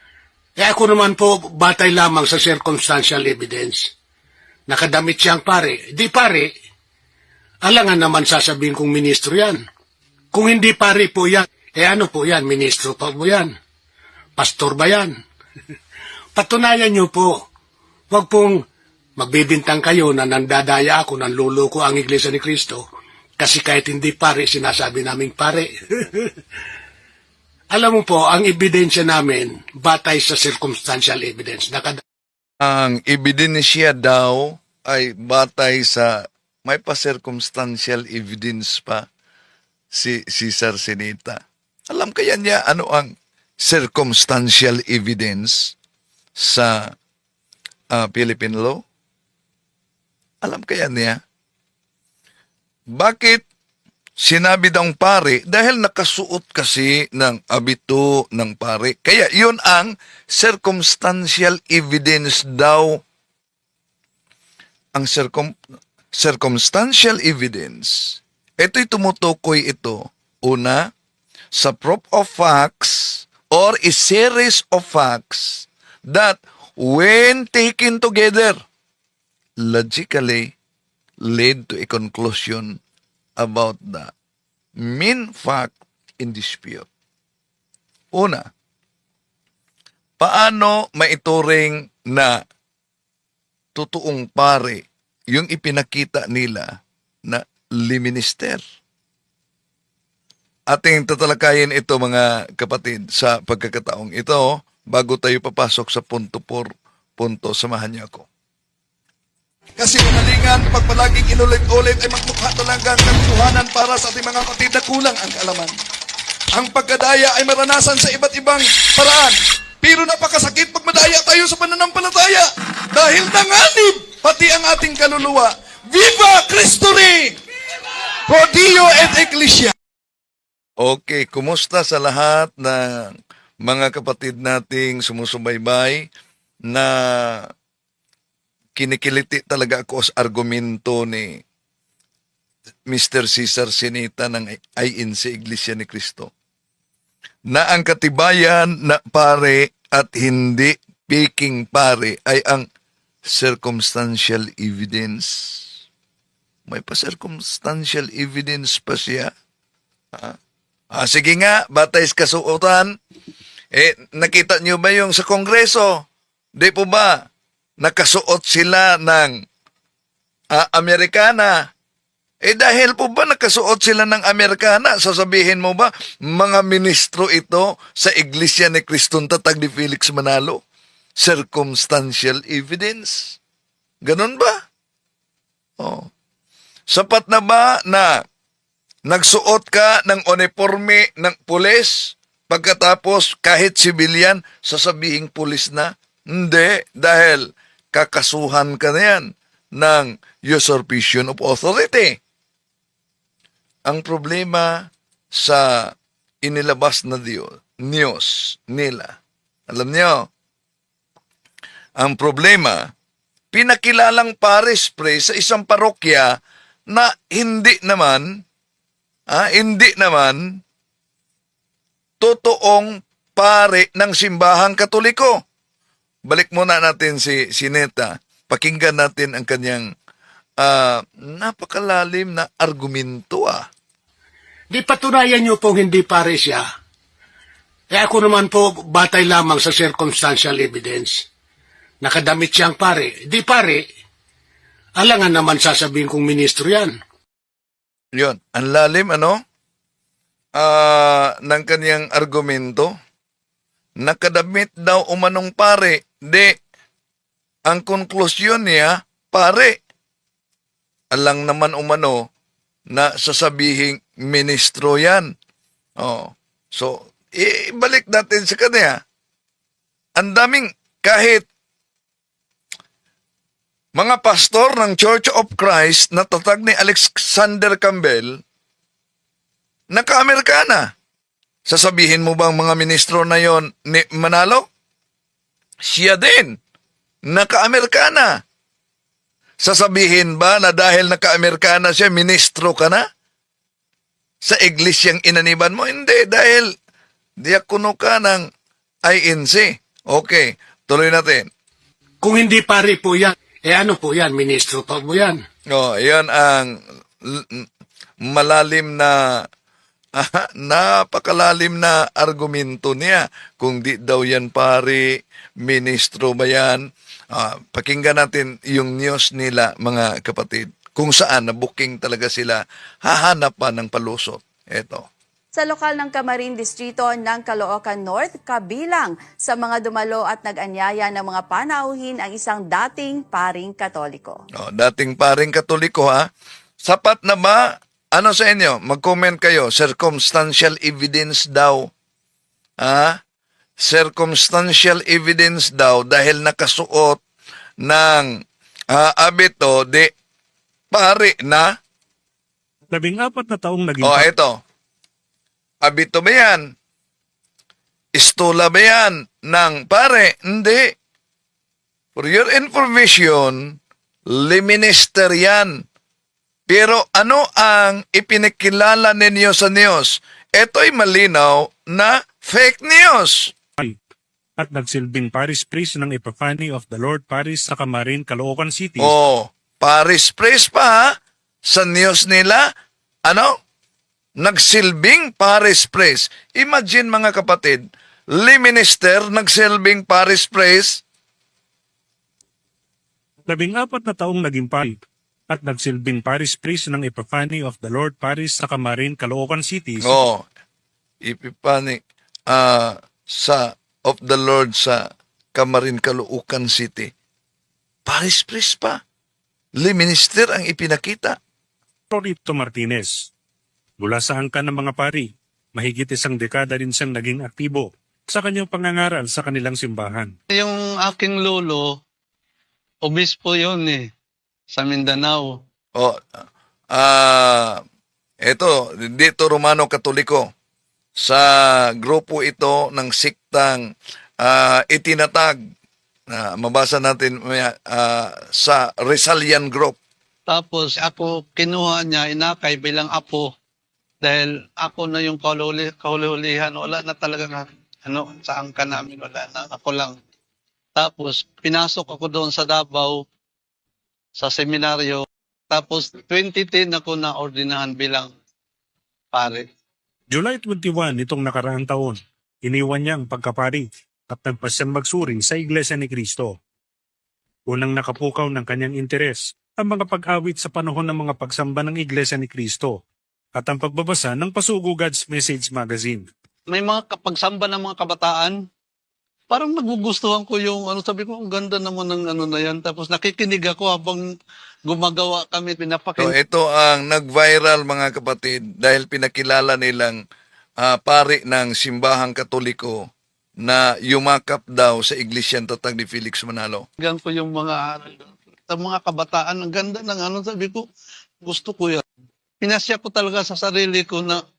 Eh ako naman po batay lamang sa circumstantial evidence. Nakadamit siyang pare. Di pare, alangan naman sasabihin kong ministro yan. Kung hindi pare po yan, eh ano po yan, ministro pa po yan. Pastor ba yan? Patunayan niyo po. Huwag pong magbibintang kayo na nandadaya ako, nanluloko ang Iglesia ni Kristo. Kasi kahit hindi pare, sinasabi naming pare. Alam mo po, ang ebidensya namin, batay sa circumstantial evidence. Nakada- Ang ebidensya daw ay batay sa may pa-circumstantial evidence pa si Cesar Sinita. Alam kaya niya ano ang circumstantial evidence sa ah, Philippine law? Alam kaya niya? Bakit sinabi daw pare dahil nakasuot kasi ng abito ng pare. Kaya yun ang circumstantial evidence daw. Ang circum, circumstantial evidence, ito'y tumutukoy ito. Una, sa proof of facts or a series of facts that when taken together, logically lead to a conclusion about the main fact in dispute. Una, paano maituring na totoong pare yung ipinakita nila na liminister? Ating tatalakayin ito mga kapatid sa pagkakataong ito bago tayo papasok sa punto por punto. Samahan niyo ako. Kasi kanalingan, pag palaging inulit-ulit ay magmukha talaga ang katotohanan para sa ating mga kapatid na kulang ang kaalaman. Ang pagkadaya ay maranasan sa iba't ibang paraan. Pero napakasakit pag madaya tayo sa pananampalataya. Dahil nanganib pati ang ating kaluluwa. Viva Cristo Rey! Pro Dio et Ecclesia! Okay, kumusta sa lahat ng mga kapatid nating sumusubaybay na kinikiliti talaga ako sa argumento ni Mr. Cesar Sinita ng INC Iglesia ni Cristo na ang katibayan na pare at hindi peking pare ay ang circumstantial evidence. May pa circumstantial evidence pa siya. Ha? Ah, sige nga, batay sa kasuotan. Eh, nakita niyo ba yung sa Kongreso? Di po ba? Nakasuot sila ng ah, Amerikana. Eh dahil po ba nakasuot sila ng Amerikana, sasabihin mo ba, mga ministro ito sa Iglesia ni Kristong Tatag ni Felix Manalo? Circumstantial evidence? Ganun ba? Oh. Sapat na ba na nagsuot ka ng uniforme ng pulis, pagkatapos kahit sibilyan, sasabihing pulis na? Hindi, dahil kakasuhan ka na yan ng usurpation of authority. Ang problema sa inilabas na Diyo, news nila. Alam niyo, ang problema, pinakilalang pares pre sa isang parokya na hindi naman ah, hindi naman totoong pare ng simbahang katoliko. Balik muna natin si Sineta. Pakinggan natin ang kanyang ah, napakalalim na argumento ah. Di patunayan niyo pong hindi pare siya. Eh ako naman po batay lamang sa circumstantial evidence. Nakadamit siyang pare. Di pare, alangan naman sasabihin kong ministro yan. Yun, ang lalim ano? Ah, ng kanyang argumento. Nakadamit daw umanong pare. Di, ang konklusyon niya, pare. Alang naman umano na sasabihing ministro yan. Oh. So, ibalik natin sa kanya. Ang daming kahit mga pastor ng Church of Christ na tatag ni Alexander Campbell, naka-Amerikana. Sasabihin mo bang mga ministro na yon ni Manalo? Siya din. Naka-Amerikana. Sasabihin ba na dahil naka-Amerikana siya, ministro ka na? Sa iglesyang inaniban mo? Hindi, dahil diakono ka ng INC. Okay, tuloy natin. Kung hindi pare po yan, eh ano po yan, ministro pa po yan. Oh, yan ang malalim na ah, napakalalim na argumento niya. Kung di daw yan pare, ministro ba yan? Ah, pakinggan natin yung news nila mga kapatid. Kung saan na booking talaga sila hahanap pa ng palusot. Eto. Sa lokal ng Camarin Distrito ng Caloocan North, kabilang sa mga dumalo at nag-anyaya ng mga panauhin ang isang dating paring katoliko. Oh, dating paring katoliko ha. Sapat na ba? Ano sa inyo? Mag-comment kayo. Circumstantial evidence daw. Ha? Circumstantial evidence daw dahil nakasuot ng ah, abito di pare na. Labing apat na taong naging Oh, ito. Abito ba yan? Istula ba yan ng pare? Hindi. For your information, liminister yan. Pero ano ang ipinakilala ninyo sa news? Ito'y malinaw na fake news. at nagsilbing parish priest ng Epiphany of the Lord Parish sa Camarin, Caloocan City. Oh, Paris Press pa ha? Sa news nila, ano? Nagsilbing Paris Press. Imagine mga kapatid, liminister nagsilbing Paris Press. Labing apat na taong naging pari at nagsilbing parish priest ng Epiphany of the Lord Parish sa Camarin, Caloocan City. Oh, ipipani ah, sa of the Lord sa Kamarin, Caloocan City. Paris Press pa. Liminister ang ipinakita. Rorito Martinez. Mula sa angkan ng mga pari, mahigit isang dekada rin siyang naging aktibo sa kanyang pangangaral sa kanilang simbahan. Yung aking lolo, obispo yun eh, sa Mindanao. Oh, ah, ito, dito Romano Katoliko. Sa grupo ito ng siktang ah, itinatag, na mabasa natin ah, sa Rizalian Group. Tapos ako kinuha niya, inakay bilang apo. Dahil ako na yung kahuli, kahulihan, wala na talaga na, ano, sa angka namin, wala na, ako lang. Tapos pinasok ako doon sa Davao, sa seminaryo. Tapos 2010 ako na ordinahan bilang pare. July 21 nitong nakaraang taon, iniwan niya ang pagkapari at nagpasyang magsuri sa Iglesia ni Cristo. Unang nakapukaw ng kanyang interes ang mga pag-awit sa panahon ng mga pagsamba ng Iglesia ni Cristo at ang pagbabasa ng Pasugo God's Message Magazine. May mga kapagsamba ng mga kabataan, parang nagugustuhan ko yung ano sabi ko ang ganda naman ng ano na yan tapos nakikinig ako habang gumagawa kami So pinapakin ito ang nag-viral mga kapatid dahil pinakilala nilang ah, pari ng simbahang katoliko na yumakap daw sa Iglesian Tatag ni Felix Manalo. Gan ko yung mga sa mga kabataan, ang ganda ng ano, sabi ko, gusto ko yan. Pinasya ko talaga sa sarili ko na